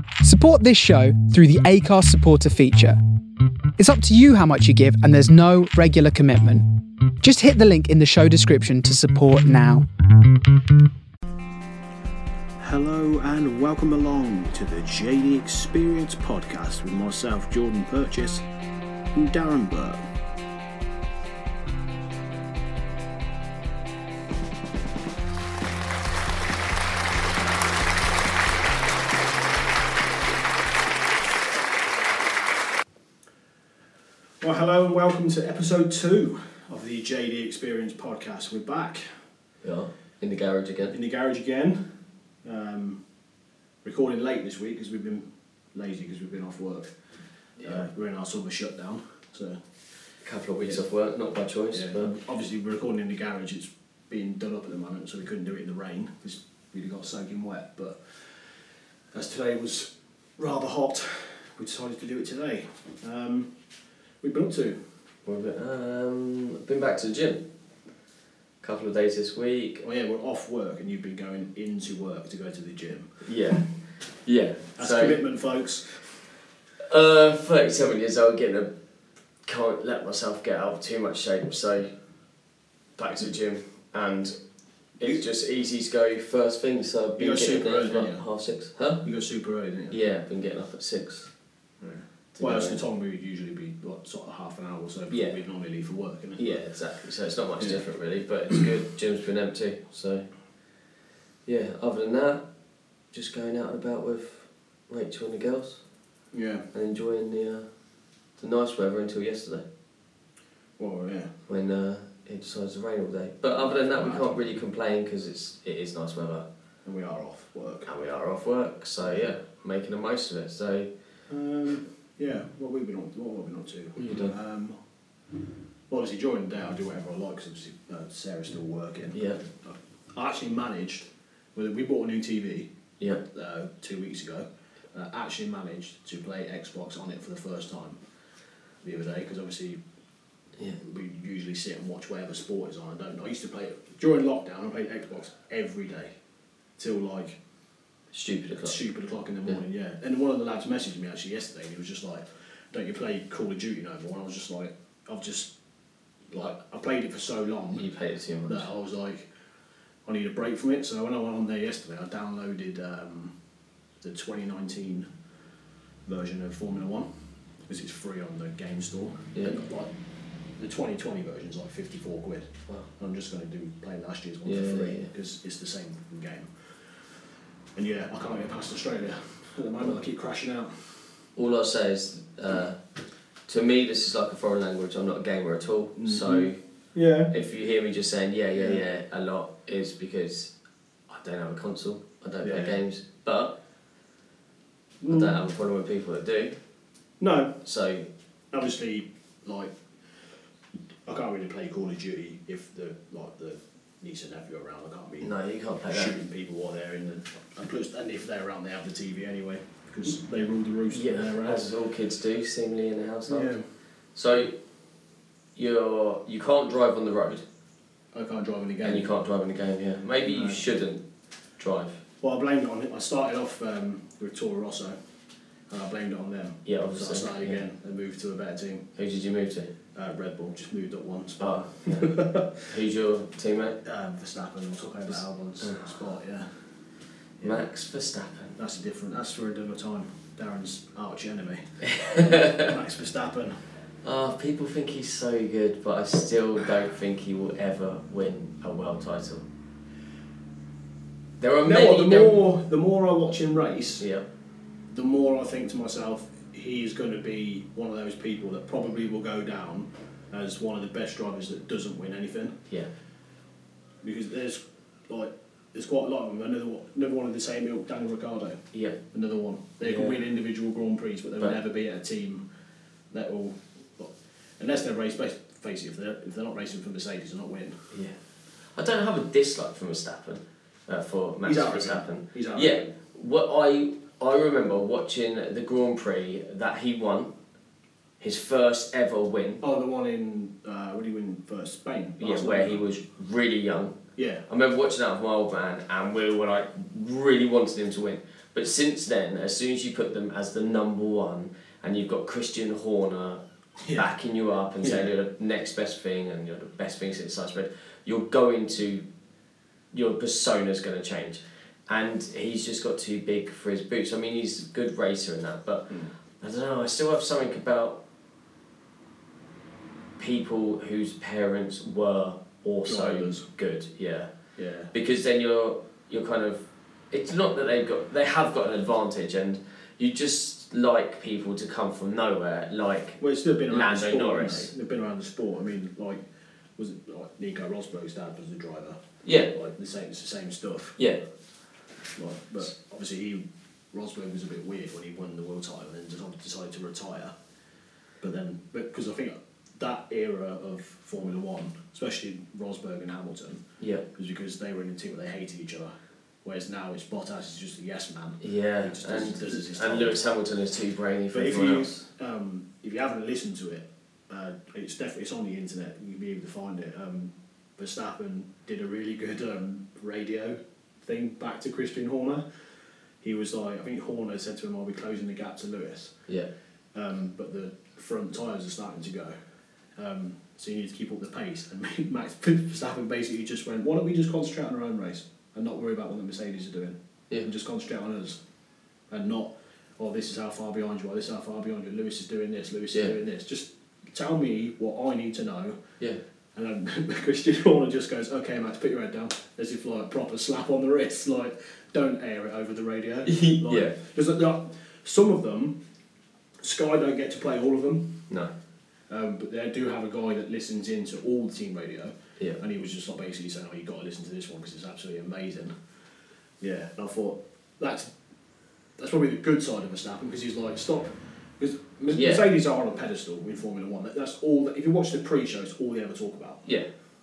Support this show through the ACARS supporter feature. It's up to you how much you give, and there's no regular commitment. Just hit the link in the show description to support now. Hello and welcome along to the JD Experience podcast with myself, Jordan Purchase, and Darren Burke. Well, hello and welcome to episode two of the JD Experience podcast. We're back Yeah, in the garage again. in the garage again, um, recording late this week because we've been lazy because we've been off work. Uh, we're in our summer shutdown, so A couple of weeks off work, not by choice, yeah, but obviously we're recording in the garage. It's being done up at the moment, so we couldn't do it in the rain because we'd have got soaking wet. But as today was rather hot, we decided to do it today. Um, we've been up to we're a bit. Um, been back to the gym. A couple of days this week. well, oh yeah, we're off work, and you've been going into work to go to the gym. Yeah, yeah. That's so, commitment, folks. uh, thirty-seven years old, getting a can't let myself get out of too much shape. So, back to the gym, and it's just easy to go first thing. So I've You been go getting super there early, for don't like you? half six, huh? You go super early, didn't you? Yeah, I've been getting up at six. Yeah. to Well, go that's in. the time we would usually be what sort of half an hour or so before Yeah. we'd normally leave for work, isn't it? Yeah, exactly. So it's not much Yeah. different really, but it's good. Gym's been empty, so yeah. Other than that, just going out and about with Rachel and the girls Yeah. and enjoying the uh, the nice weather until yesterday Well, yeah. when uh, it decides to rain all day. But other than that, we can't really complain because it's it is nice weather And we are off work. and we are off work. So yeah, making the most of it. So Um, yeah. What we've been up. What have I been up to? What you done? Um, well, obviously during the day I do whatever I like because obviously uh, Sarah's still working. Uh, yeah, I actually managed. Well, we bought a new TV yeah. uh, two weeks ago. Uh, actually managed to play Xbox on it for the first time the other day because obviously Yeah, we usually sit and watch whatever sport is on. I don't know. I used to play during lockdown. I played Xbox every day till like stupid o'clock. stupid o'clock in the Yeah. morning. Yeah. And one of the lads messaged me actually yesterday. and He was just like, "Don't you play Call of Duty no more?" And I was just like, "I've just like I played it for so long You played it too much. that uh, I was like, I need a break from it." So when I went on there yesterday, I downloaded um, the 2019 version of Formula One because it's free on the game store. Yeah. And, like, the 2020 version is like 54 quid. Wow. I'm just going to do play last year's one Yeah, for yeah, free yeah. because it's the same fucking game. And yeah, I can't get past Australia at the moment. I keep crashing out. All I'll say is, uh, to me, this is like a foreign language. I'm not a gamer at all. So Yeah. if you hear me just saying yeah, Mm-hmm. yeah, Yeah. yeah a lot, is because I don't have a console. I don't Yeah. play games, but I don't have a problem with people that do. No, So obviously, like I can't really play Call of Duty if the like the niece and nephew are around. I can't be no, you can't play that. shooting people while they're in the. And plus, and if they're around, they have the TV anyway because they rule the roost. when they're Mm. Yeah, around. as all kids do, seemingly in the household. Yeah. So you're you can't drive on the road, I can't drive in the game. and you can't drive in the game. Yeah, maybe No. you shouldn't drive. Well, I blamed it on it. I started off um, with Toro Rosso, and I blamed it on them. Yeah, So obviously. I started yeah. again and moved to a better team. Who did you move to? Uh, Red Bull just moved up one spot. Oh, yeah. Who's your teammate? Um, Verstappen, we'll talk about that uh. Albon's spot. Yeah, Yeah. Max Verstappen. that's a different. That's for another time. Darren's arch enemy, Max Verstappen. Ah, people think he's so good, but I still don't think he will ever win a world title. There are No, many. the there- more the more I watch him race, Yeah, the more I think to myself, he is going to be one of those people that probably will go down as one of the best drivers that doesn't win anything. yeah, because there's like there's quite a lot of them. Another one, another one of the same ilk, Daniel Ricciardo. yeah. Another one. They can Yeah. win individual Grand Prix, but they'll But- never be at a team that will, well, unless they're race based. Face it, if they're if they're not racing for Mercedes, they're not winning. Yeah. I don't have a dislike for Verstappen, uh, for Max He's arrogant. Verstappen. He's yeah. arrogant. What I I remember watching the Grand Prix that he won, his first ever win. Oh, the one in uh, what do you win first? Spain. Yeah, where he was really young, Yeah. I remember watching that with my old man, and we were like really wanted him to win. But since then, as soon as you put them as the number one, and you've got Christian Horner Yeah. backing you up and saying Yeah. you're the next best thing and you're the best thing since sliced bread, you're going to, your persona's going to change, and he's just got too big for his boots. I mean, he's a good racer in that, but Hmm. I don't know. I still have something about people whose parents were also Drivers. good. Yeah Yeah. because then you're you're kind of it's not that they've got they have got an advantage and you just like people to come from nowhere like Well, it's still been around Lando the sport. Norris. haven't they? They've been around the sport. I mean, like, was it like Nico Rosberg's dad was the driver? yeah Like the same, it's the same stuff. yeah Like, but obviously, he Rosberg was a bit weird when he won the world title and then decided- decided to retire. But then, because I think that era of Formula One, especially Rosberg and Hamilton, yeah was because they were in a team where they hated each other. Whereas now it's Bottas is just a yes man. yeah He just does- and, does his and job. Lewis Hamilton is too brainy for But if everyone you else um, if you haven't listened to it, uh, it's definitely it's on the internet. You'll be able to find it. Um, Verstappen did a really good um, radio thing back to Christian Horner. He was like, I think Horner said to him, "I'll be closing the gap to Lewis," yeah um, but the front tires are starting to go. Um, so you need to keep up the pace. And Max Verstappen basically just went, "Why don't we just concentrate on our own race and not worry about what the Mercedes are doing?" yeah and just concentrate on us and not oh this is how far behind you are this is how far behind you Lewis is doing this Lewis Yeah. is doing this just tell me what I need to know yeah and then Christian Horner just goes okay Max put your head down as if like a proper slap on the wrist like don't air it over the radio like, Yeah. there's like, like, some of them Sky don't get to play all of them no um, but they do have a guy that listens in to all the team radio yeah and he was just like basically saying, "Oh, you got to listen to this one because it's absolutely amazing." Yeah, and I thought that's that's probably the good side of Verstappen because he's like, "Stop," because Yeah. Mercedes are on a pedestal in Formula One. That, that's all. That, if you watch the pre-show, it's all they ever talk about. yeah